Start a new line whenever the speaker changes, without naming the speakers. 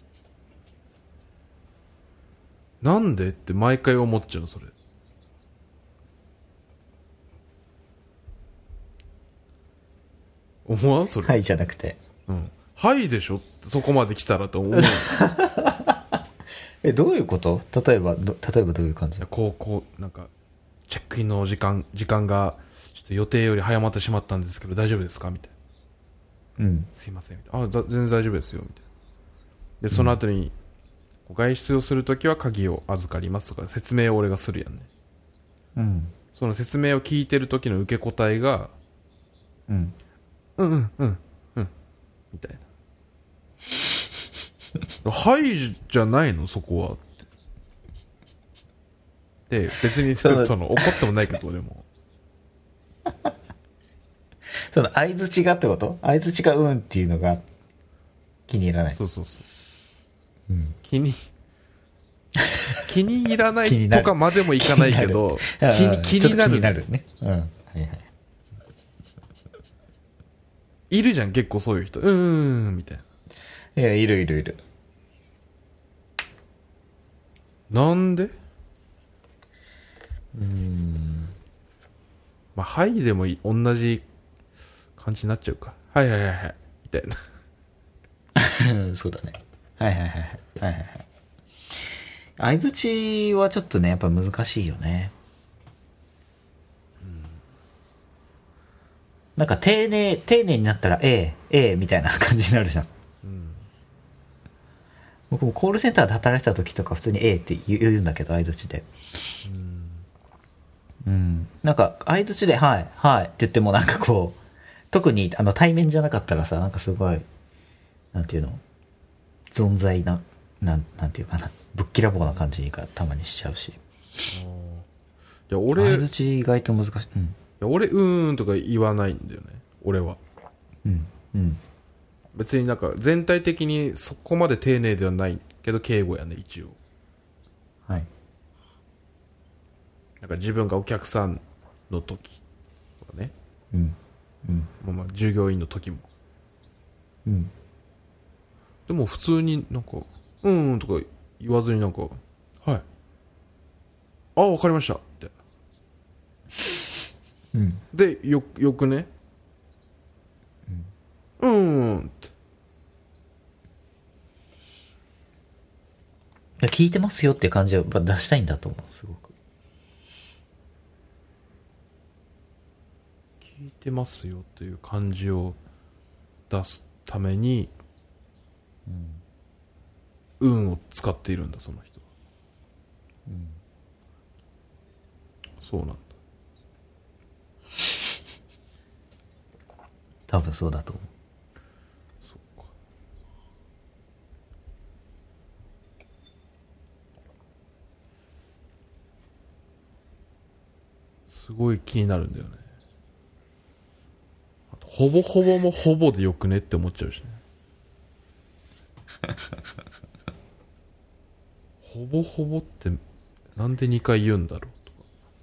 なんでって毎回思っちゃうのそれ思わんそれ、
はいじゃなくて
うん、はいでしょそこまで来たらと 思うい
えどういうこと例えばど例えばどういう感じ
やこうこうなんかチェックインの時間時間がちょっと予定より早まってしまったんですけど大丈夫ですかみたいな
うん
すいませんみたいなあだ全然大丈夫ですよみたいなでその後に、外出をするときは鍵を預かりますとか説明を俺がするやんね
うん
その説明を聞いてる時の受け答えが
うん
うんうんうんうんみたいなはいじゃないのそこはってで別にそ
そう
の怒ってもないけど俺も
その相づちがってこと相づちがうんっていうのが気に入らない
そうそうそう
うん
気 に気に入らな
気に
い
な
と
る
かまでもいかないけど
あー
気に
ち
気
ょ
に
っと
な
気
る
になるねうんはいはい
いるじゃん結構そういう人うーんみたい
いやいるいるいる
ななんで
うん
まあはいでもいい同じ感じになっちゃうかはいはいはいはいみたいな
そうだねはいはいはいはいはいはいはい相づちはちょっとねやっぱ難しいよねなんか丁寧、丁寧になったら、ええ、ええ、みたいな感じになるじゃん。
うん
僕もコールセンターで働いてた時とか普通に「ええ」って言う言うんだけど相づちでうんなんか相づちで「はいはい」って言ってもなんかこう特にあの対面じゃなかったらさなんかすごいなんていうの存在ななんなんていうかなぶっきらぼうな感じがたまにしちゃうし
いや
相
俺い
づち意外と難しいうん
や俺うーんとか言わないんだよね俺は
うんうん
別になんか全体的にそこまで丁寧ではないけど敬語やね一応
はい
なんか自分がお客さんの時とかね
うんうん
まあまあ従業員の時も
うん
でも普通になんか「うーん」とか言わずになんか「はい」「あわかりました」って
うん
でよよくね「うーん」って
いや聞いてますよっていう感じをやっぱ出したいんだと思うすごく
聞いてますよっていう感じを出すために「うん」を使っているんだその人は、そうなんだ
多分そうだと思う
そっかすごい気になるんだよねあとほぼほぼもほぼでよくねって思っちゃうしねほぼほぼってなんで2回言うんだろう